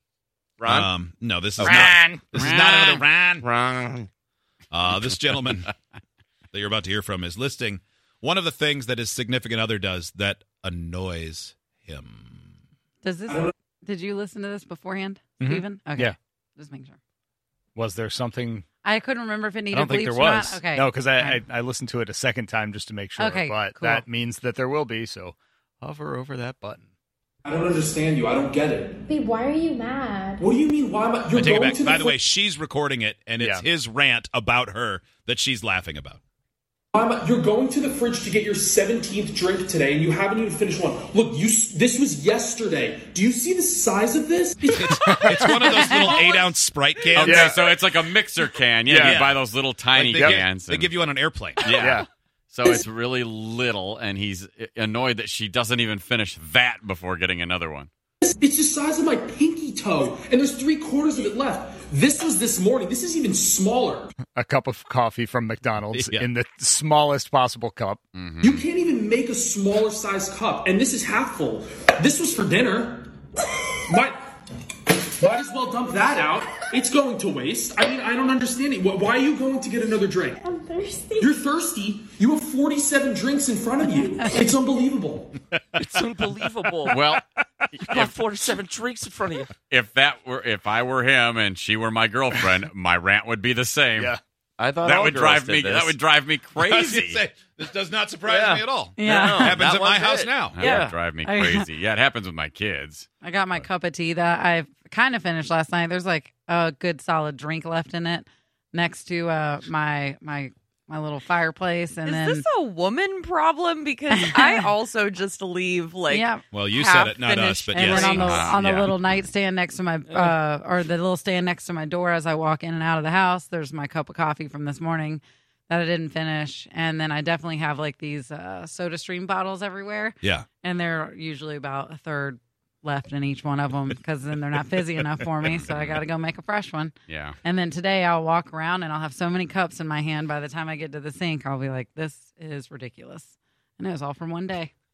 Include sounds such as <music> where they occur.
Ron? Um, no, Oh, this is not. Ron. This is not another Ron. Ron. Uh, this gentleman <laughs> that you're about to hear from is listing one of the things that his significant other does that annoys him. Does this? Did you listen to this beforehand, Mhm. Stephen? Okay. Yeah. Just making sure. Was there something? I couldn't remember if it I needed. don't think there bleeps or not. was. Okay. No, because I, I Fine. I listened to it a second time just to make sure. Okay, but cool. that means that there will be. So hover over that button. I don't understand you. I don't get it. Babe, why are you mad? What do you mean? Why am I? I You're take it going back. to the By the fr- way, she's recording it, and it's Yeah. his rant about her that she's laughing about. why am I- you're going to the fridge to get your 17th drink today, and you haven't even finished one. Look, you. s- This was yesterday. Do you see the size of this? <laughs> It's one of those <laughs> little eight ounce Sprite cans. Okay, Yeah. so it's like a mixer can. Yeah, Yeah. you buy those little tiny Like, they, cans. give, they and- give you on an airplane. yeah. Yeah. So it's really little, and he's annoyed that she doesn't even finish that before getting another one. It's the size of my pinky toe, and there's three quarters of it left. This was this morning. This is even smaller. A cup of coffee from McDonald's Yeah. in the smallest possible cup. You can't even make a smaller size cup, and this is half full. This was for dinner. Might, might as well dump that out. It's going to waste. I mean, I don't understand it. Wh- Why are you going to get another drink? I'm <laughs> thirsty. You're thirsty. You have 47 drinks in front of you. It's unbelievable. It's <laughs> unbelievable. <laughs> Well, I got 47 drinks in front of you. if that were if I were him and she were my <laughs> girlfriend, my rant would be the same. Yeah. I thought That would drive me. That would drive me <laughs> I was gonna crazy. say, this does not surprise Yeah. me at all. Yeah. It happens that at my one's house it. now. That Yeah. would drive me I- crazy. Yeah, it happens with my kids. I got my cup of tea that I kind of finished last night. There's like a good solid drink left in it next to uh my my my little fireplace, and Is then this a woman problem? Because <laughs> I also just leave like yeah. Well, you said Half it, not us, finished but And yes. <laughs> then on the Uh-huh. on the Yeah. little nightstand next to my uh or the little stand next to my door as I walk in and out of the house, there's my cup of coffee from this morning that I didn't finish. And then I definitely have like these uh soda stream bottles everywhere yeah. <laughs> and they're usually about a third left in each one of them because then they're not fizzy enough for me. So I got to go make a fresh one. Yeah. And then today I'll walk around and I'll have so many cups in my hand. By the time I get to the sink, I'll be like, this is ridiculous. And it was all from <laughs> one day.